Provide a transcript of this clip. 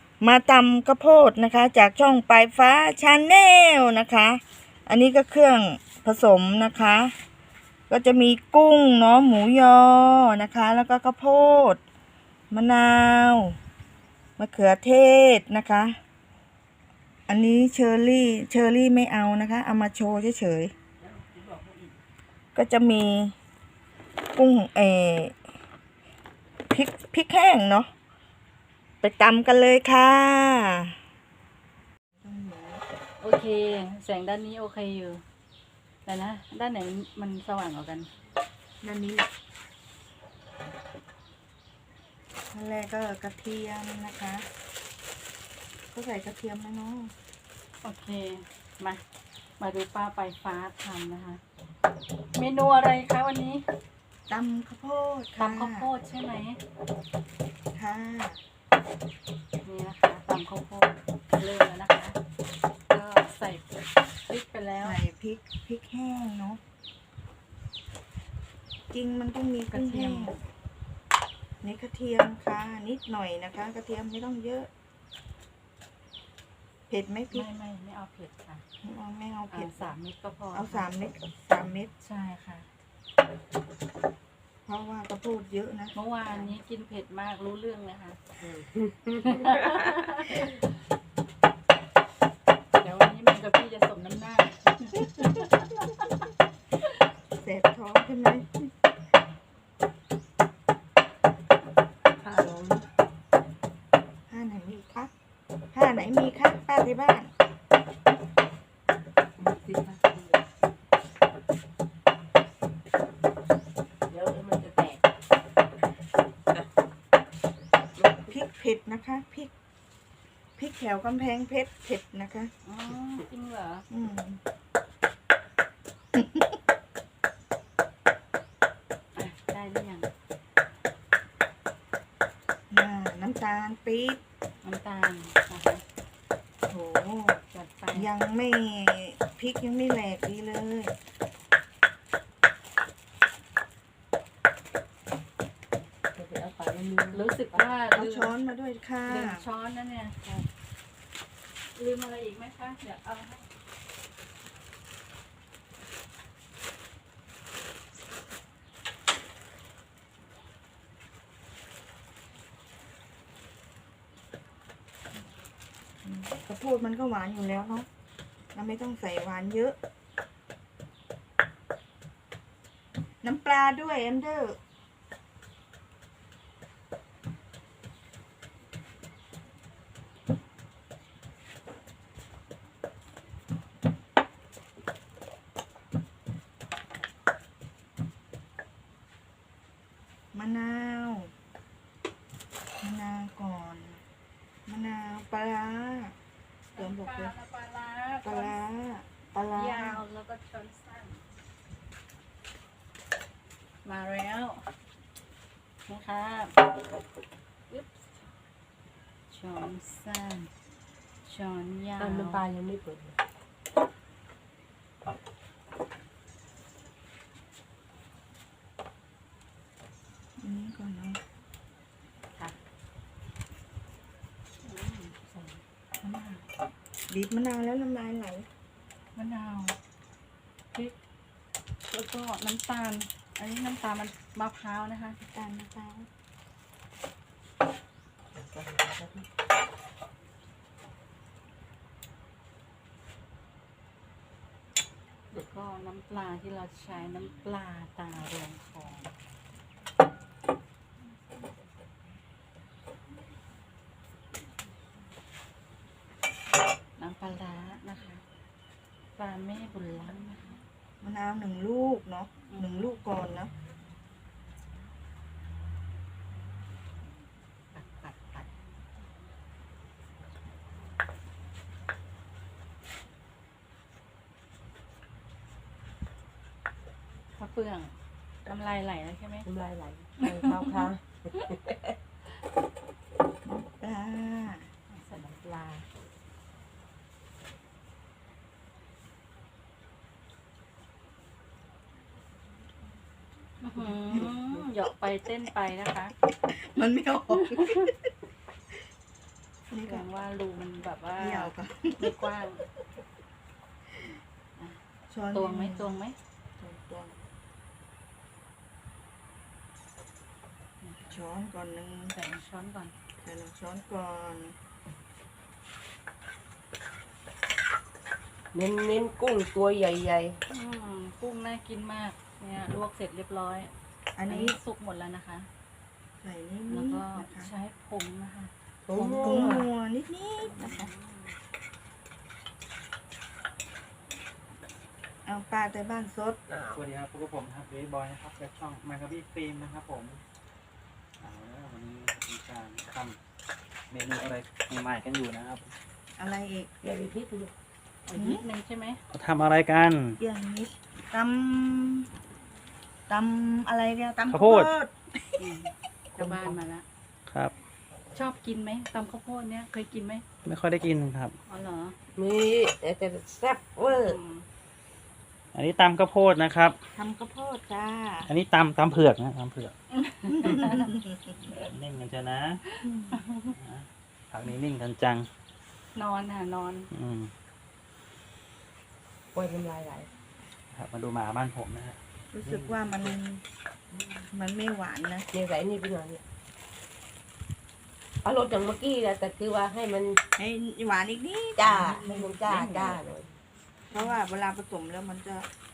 มาตำข้าวโพดนะคะ จากช่องปลายฟ้าชาแนลนะคะ อันนี้ก็เครื่องผสมนะคะ ก็จะมีกุ้งเนาะหมูยอนะคะ แล้วก็ข้าวโพดมะนาวมะเขือเทศนะคะ อันนี้เชอร์รี่เชอร์รี่ไม่เอานะคะ เอามาโชว์เฉยๆก็จะมีกุ้งเอ พริกพริกแห้งเนาะไปตำกันเลยค่ะ โอเค แสงด้านนี้โอเคอยู่ แต่นะ ด้านไหนมันสว่างกว่ากันนั่นนี้แหละขั้นแรกก็กระเทียมนะคะ ก็ใส่กระเทียมแล้วเนาะโอเค มา มาดูป้าไปฟ้าทำนะคะ เมนูอะไรคะวันนี้ ตำข้าวโพดค่ะตำข้าวโพดใช่ไหมค่ะนี่นะคะตำข้าวโพดเริ่มแล้วนะคะก็ใส่พริกไปแล้วใส่พริกพริกแห้งเนาะจริงมันต้องมีกระเทียมพริกแห้งนี่กระเทียมค่ะนิดหน่อยนะคะ กระเทียมไม่ต้องเยอะ เผ็ดไหมพริไม่กไม่ไม่เอาเผ็ดค่ะเอาไม่เอาเอาเผ็ดสามเม็ดก็พอเอาสามเม็ดสามเม็ดใช่ค่ะ เพราะว่ากระโพดเยอะนะ เมื่อวานนี้กินเผ็ดมากรู้เรื่องนะคะเดี๋ยววันนี้มันกับพี่จะสมน้ำหน้า แสบท้องใช่ไหมค่ะผ้าไหนมีคะผ้าไหนมีคะป้าที่บ้าน พริกพริกแถวกำแพงเพชรเผ็ดนะคะ อ๋อจริงเหรออืมอะได้หรือยังน่าน้ำตาลปี๊บน้ำตาลนะคะโหจัดไปยังไม่พริกยังไม่แหลกดีเลย จะไปเอาปลาในมือ รู้สึกว่าเอาลืมช้อนมาด้วยค่ะลืมช้อนนะเนี่ยลืมอะไรอีกไหมคะเดี๋ยวเอาให้กระโพดมันก็หวานอยู่แล้วเนาะเราไม่ต้องใส่หวานเยอะ น้ำปลาด้วยเอนเดอร์ มะนาว มะนาวก่อน มะนาวปลาร้าเติมบอกเลย ปลาร้า ปลาร้าปลาร้ายาวแล้วก็ช้อนสั้น มาแล้ว นะคะอึ๊บช้อนสั้นช้อนยาวตอนน้ำปลายังไม่เปิดเลยอันนี้ก่อนเนาะค่ะอืมใส่มะนาวบีบมะนาวแล้วน้ำลายไหลมะนาวพริกแล้วก็น้ำตาล อันนี้น้ำตาลมันมะพร้าวนะคะตาลมะพร้าวแล้วก็น้ำปลาที่เราใช้น้ำปลาตาโรงทองน้ำปลาร้านะคะ ปลาแม่บุญล้ำนะคะ มะนาวหนึ่งลูกเนาะหนึ่งลูกก่อนเนาะ ปัดปัดปัด มะเฟืองน้ำลายไหลแล้วใช่ไหมน้ำลายไหลไปเข้าค่ะปลาใส่น้ำปลาอื้อหือเหยาะไปเต้นไปนะคะมันไม่ออกนี่แสดก็งว่ารูมันแบบว่าเดี่ยวกันไม่กว้างช้อนตวงไหมตวงไหม ตวง ช้อนก่อนหนึ่งใส่ช้อนก่อนใส่หนึ่งช้อนก่อนเน้นเน้นกุ้งตัวใหญ่อืมกุ้งน่ากินมาก เนี่ยลวกเสร็จเรียบร้อยอันนี้สุกหมดแล้วนะคะ ใส่นิดแล้วๆก็นะคะใช้ผงนะคะๆโอ้ผงโหผงนัวนิดๆนะคะ เอาปลาแต่บ้านสด สวัสดีครับพวกบผมครับเบย์บอยนะครับจากช่องมาคาบี้ฟิล์มนะครับผมเอาละวัน นี้มีการทำเมนูอะไรใหม่ๆกันอยู่นะครับอะไรอีกอย่าไปพิษเลยอีกนิดนึงใช่ไหมเขาทำอะไรกันอย่างนี้ตำตำอะไรเนี่ยตำข้าวโพดอืมเจ้าบ้านมาแล้วครับ ชอบกินไหมตำข้าวโพดเนี่ยเคยกินไหมไม่ค่อยได้กินครับอ๋อเหรอมีแต่จะแซ่บเวอร์ อืมอันนี้ตำข้าวโพดนะครับ ทำข้าวโพดจ้า อันนี้ตำตำเผือกนะตำเผือกนิ่งกันจะนะผักนี้นิ่งกันจัง นอนค่ะนอนอืมปล่อยน้ำลายไหลครับมาดูหมาบ้านผมนะฮะรู้สึกว่ามัน มันไม่หวานนะเนี่ยใส่นี่ไปหน่อยเนี่ยเอารสอย่างเมื่อกี้แหละแต่คือว่าให้มันให้หวานอีกนิดจ้าให้มันจ้าจ้าเลย เพราะว่าเวลาผสมแล้วมันจะ